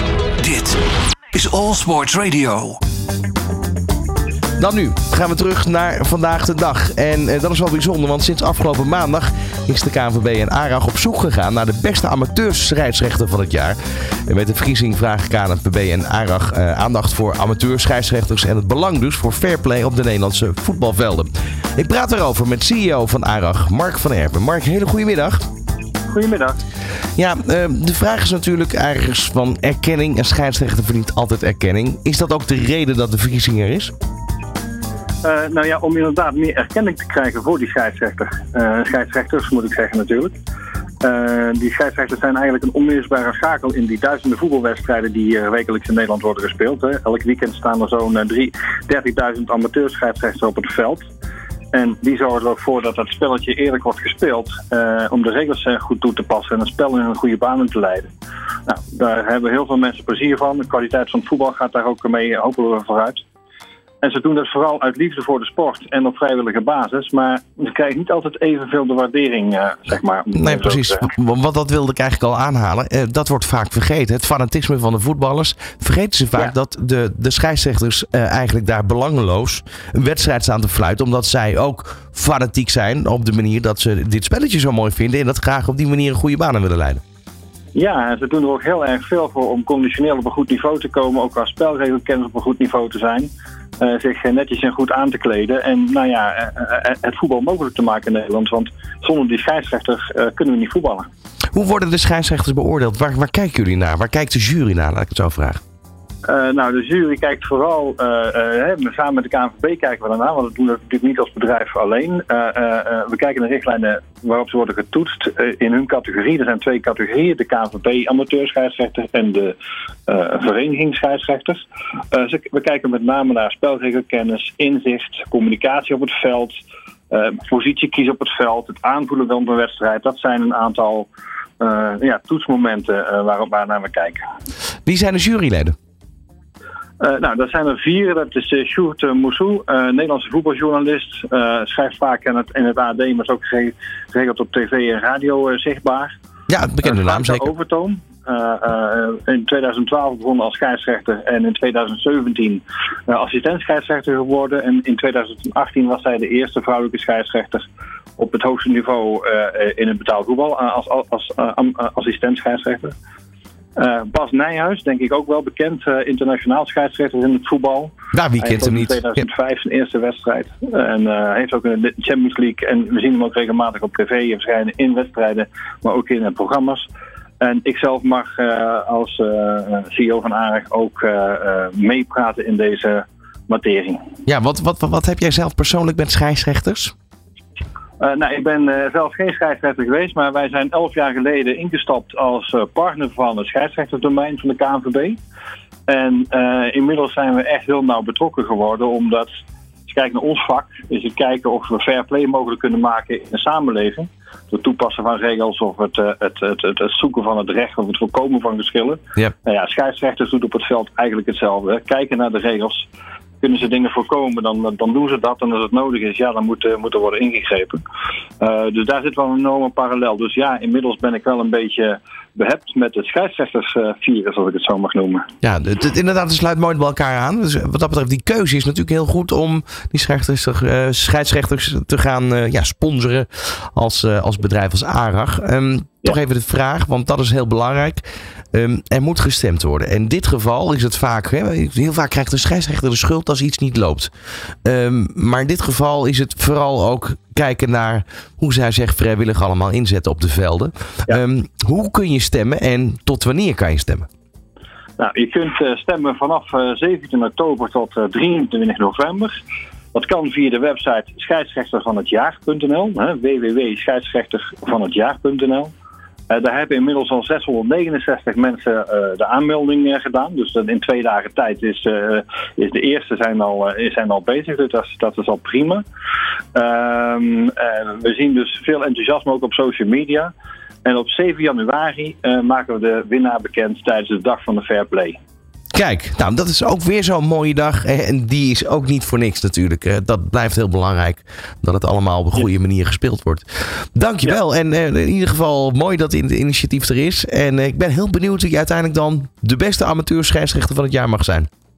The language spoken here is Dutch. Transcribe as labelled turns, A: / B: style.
A: Dit is All Sports Radio.
B: Dan nu gaan we terug naar vandaag de dag. En eh, dat is wel bijzonder, want sinds afgelopen maandag is de KNVB en ARAG op zoek gegaan naar de beste amateurscheidsrechter van het jaar. En met de verkiezing vragen KNVB en ARAG eh, aandacht voor amateurscheidsrechters en het belang dus voor fair play op de Nederlandse voetbalvelden. Ik praat erover met CEO van ARAG, Mark van Erpen. Mark, hele goede middag.
C: Goedemiddag.
B: Ja, eh, de vraag is natuurlijk ergens van erkenning. Een scheidsrechter verdient altijd erkenning. Is dat ook de reden dat de verkiezing er is?
C: Uh, nou ja, om inderdaad meer erkenning te krijgen voor die scheidsrechter. Uh, scheidsrechters moet ik zeggen natuurlijk. Uh, die scheidsrechters zijn eigenlijk een onmisbare schakel in die duizenden voetbalwedstrijden die wekelijks in Nederland worden gespeeld. Hè. Elk weekend staan er zo'n 30.000 amateurscheidsrechters op het veld. En die zorgen er ook voor dat dat spelletje eerlijk wordt gespeeld. om de regels goed toe te passen en het spel in een goede baan te leiden. Nou, daar hebben heel veel mensen plezier van. De kwaliteit van het voetbal gaat daar ook mee hopelijk vooruit. En ze doen dat vooral uit liefde voor de sport en op vrijwillige basis. Maar ze krijgen niet altijd evenveel de waardering, uh, zeg maar.
B: Nee, precies. Want dat wilde ik eigenlijk al aanhalen. Uh, dat wordt vaak vergeten. Het fanatisme van de voetballers. Vergeten ze vaak dat de, de scheidsrechters uh, eigenlijk daar belangeloos een wedstrijd staan te fluiten. Omdat zij ook fanatiek zijn op de manier dat ze dit spelletje zo mooi vinden. En dat graag op die manier een goede banen willen leiden.
C: Ja, ze doen er ook heel erg veel voor om conditioneel op een goed niveau te komen. Ook als spelregelkennis op een goed niveau te zijn. Uh, zich netjes en goed aan te kleden. En nou ja, uh, het voetbal mogelijk te maken in Nederland. Want zonder die scheidsrechter kunnen we niet voetballen.
B: Hoe worden de scheidsrechters beoordeeld? Waar, waar kijken jullie naar? Waar kijkt de jury naar, laat ik het zo vragen?
C: Uh, nou, de jury kijkt vooral, uh, uh, samen met de KNVB kijken we daarna, want dat doen we natuurlijk niet als bedrijf alleen. we kijken naar richtlijnen waarop ze worden getoetst in hun categorie. Er zijn twee categorieën, de KNVB amateurscheidsrechter en de vereniging scheidsrechters. we kijken met name naar spelregelkennis, inzicht, communicatie op het veld, positie kiezen op het veld, het aanvoelen van een wedstrijd. Dat zijn een aantal ja, toetsmomenten waarop waarnaar we kijken.
B: Wie zijn de juryleden?
C: Uh, nou, dat zijn er vier. Dat is uh, Sjoerd uh, Moussou, Nederlandse voetbaljournalist. schrijft vaak in het, in het AD, maar is ook geregeld op tv en radio zichtbaar.
B: Ja, bekende naam zeker.
C: Overtoom. in 2012 begonnen als scheidsrechter en in 2017 assistent scheidsrechter geworden. En in 2018 was zij de eerste vrouwelijke scheidsrechter op het hoogste niveau in het betaald voetbal als, als, als assistent scheidsrechter. Uh, Bas Nijhuis, denk ik ook wel bekend, uh, internationaal scheidsrechter in het voetbal.
B: Nou, wie kent hem niet?
C: In 2005 zijn eerste wedstrijd. En uh, heeft ook in de Champions League. En we zien hem ook regelmatig op tv verschijnen in wedstrijden, maar ook in programma's. En ik zelf mag als CEO van AREG ook meepraten in deze materie.
B: Ja, wat, wat, wat heb jij zelf persoonlijk met scheidsrechters?
C: Uh, nou, ik ben uh, zelf geen scheidsrechter geweest, maar wij zijn elf jaar geleden ingestapt als uh, partner van het scheidsrechterdomein van de KNVB. En inmiddels zijn we echt heel nauw betrokken geworden, omdat als je kijkt naar ons vak, is het kijken of we fair play mogelijk kunnen maken in de samenleving. Door toepassen van regels of het, het, het, het, zoeken van het recht of het voorkomen van geschillen.
B: Yep.
C: Nou ja, scheidsrechters doet op het veld eigenlijk hetzelfde. Kijken naar de regels kunnen ze dingen voorkomen, dan, dan doen ze dat. En als het nodig is, ja, dan moet, moet er worden ingegrepen. Uh, dus daar zit wel een enorme parallel. Dus ja, inmiddels ben ik wel een beetje behept met het scheidsrechtersvirus, als ik het zo mag noemen.
B: Ja, het, het, inderdaad, het sluit mooi bij elkaar aan. Dus wat dat betreft, die keuze is natuurlijk heel goed om die scheidsrechters, uh, scheidsrechters te gaan uh, ja, sponsoren als, als bedrijf als ARAG. Um, toch even de vraag, want dat is heel belangrijk. Um, er moet gestemd worden. In dit geval is het vaak, heel vaak krijgt de scheidsrechter de schuld als iets niet loopt. Um, maar in dit geval is het vooral ook kijken naar hoe zij zich vrijwillig allemaal inzetten op de velden. Ja. Um, hoe kun je stemmen en tot wanneer kan je stemmen?
C: Nou, je kunt uh, stemmen vanaf uh, 17 oktober tot uh, 23 november. Dat kan via de website scheidsrechtervanhetjaar.nl, www.scheidsrechtervanhetjaar.nl. Uh, daar hebben inmiddels al 669 mensen uh, de aanmelding gedaan. Dus in twee dagen tijd is, is de eerste zijn al, zijn al bezig. Dus dat, dat is al prima. Ehm, we zien dus veel enthousiasme ook op social media. En op 7 januari maken we de winnaar bekend tijdens de dag van de Fair Play.
B: Kijk, nou, dat is ook weer zo'n mooie dag. En die is ook niet voor niks natuurlijk. Dat blijft heel belangrijk. Dat het allemaal op een goede manier gespeeld wordt. Dankjewel. En eh, in ieder geval mooi dat het initiatief er is. En eh, ik ben heel benieuwd wie uiteindelijk dan de beste amateur scheidsrechter van het jaar mag zijn.